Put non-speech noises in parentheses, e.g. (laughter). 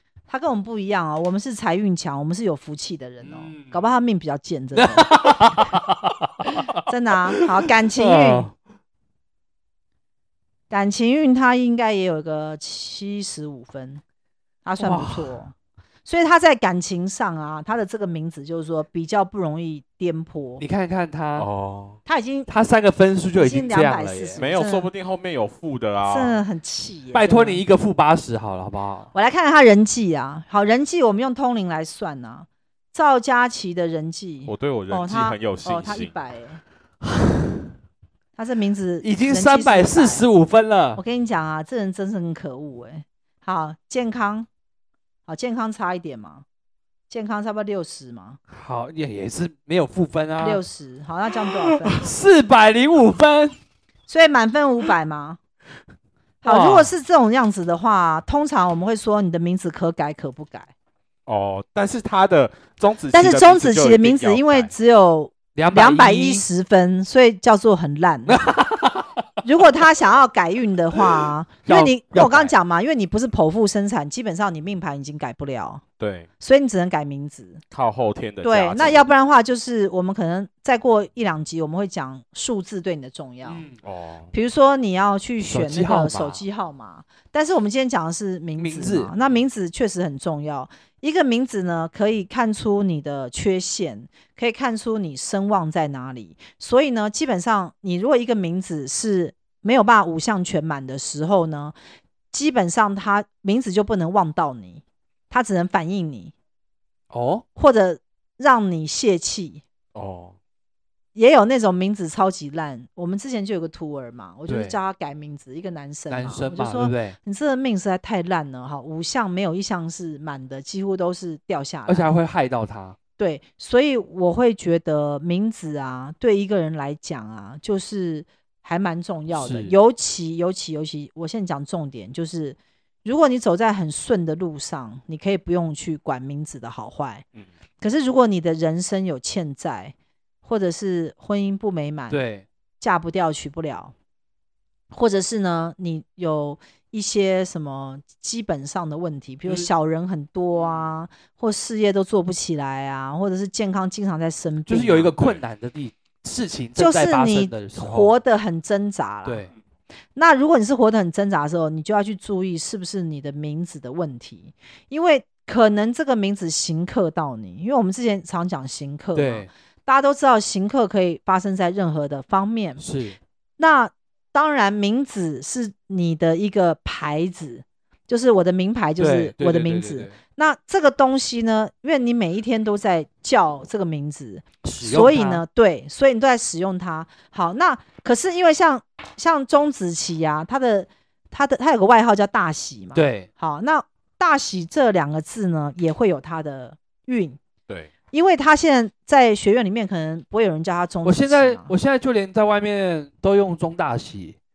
他跟我们不一样哦，我们是财运强，我们是有福气的人哦，嗯搞不好他命比较贱，真 (laughs) 的，真的啊。好，感情运， (laughs) 哦感情运他应该也有个七十五分，他算不哇错哦。所以他在感情上啊，他的这个名字就是说比较不容易颠簸你。看看他，哦，他已经他三个分数就已经这样了已经耶240。没 (laughs) 有，真的说不定后面有负的真的啦，很气耶。啊拜托真的你一，个负八十好了，好不好？我来看看他人际啊。好，人际我们用通灵来算啊，赵佳琪的人际，我对我人哦际他很有信哦，他一心。百，他这名字已经呃人气三百四400十五分了我。跟你讲啊，这人真是很可恶哎、好，健康，好健康差一点嘛，健康差不多六十嘛，好，也也是没有负分啊，六十、好，那这样多少分？四百零五分。所以满分五百 (laughs) 嘛。好，哇如果是这种样子的话，通常我们会说你的名字可改可不改。哦，但是他的钟子，但是钟子琪的名字因为只有两两百一，十分，所以叫做很 (laughs) 烂。如果他想要改运的话，因为要你因为要我刚刚改讲嘛，因为你不是剖腹生产，基本上你命盘已经改不了，对所以你只能改名字。靠后天的对啊价，那值要不然的话，就是我们可能再过一两集，我们会讲数字对你的重要。嗯，哦，比如说你要去选手机那号个码手机号码，但是我们今天讲的是名字嘛名字那名字确实很重要。一个名字呢，可以看出你的缺陷，可以看出你声望在哪里。所以呢，基本上你如果一个名字是没有办法五项全满的时候呢，基本上它名字就不能望到你，它只能反映你，哦，或者让你泄气。哦，也有那种名字超级烂，我们之前就有个徒儿嘛，我就是对叫他改名字，一个男生嘛，男生啊我嘛，就对不说对？你这个命实在太烂了哈，五项没有一项是满的，几乎都是掉下来，而且还会害到他。对，所以我会觉得名字啊，对一个人来讲啊，就是还蛮重要的，是尤其尤其尤其，我现在讲重点就是，如果你走在很顺的路上，你可以不用去管名字的好坏，嗯，可是如果你的人生有欠债，或者是婚姻不美满，对，嫁不掉、娶不了，或者是呢，你有一些什么基本上的问题，比如嗯小人很多啊，或事业都做不起来啊，或者是健康经常在生病啊、就是有一个困对难的地事情就正在是发生你的时候，活得很挣扎啦。对，那如果你是活得很挣扎的时候，你就要去注意是不是你的名字的问题，因为可能这个名字行克到你，因为我们之前常讲行克嘛对，，大家都知道行克可以发生在任何的方面，是那当然，名字是你的一个牌子，就是我的名牌，就是我的名字。，那这个东西呢，因为你每一天都在叫这个名字，所以呢，，对，所以你都在使用它。好，那可是因为像像钟子琪啊，他的他的他有个外号叫大喜嘛，对对对对对，对，好，那大喜这两个字呢，也会有它的运。对，因为他现在在学院里面，可能不会有人叫他钟子我琪现在嘛我现在就连在外面都用中大喜，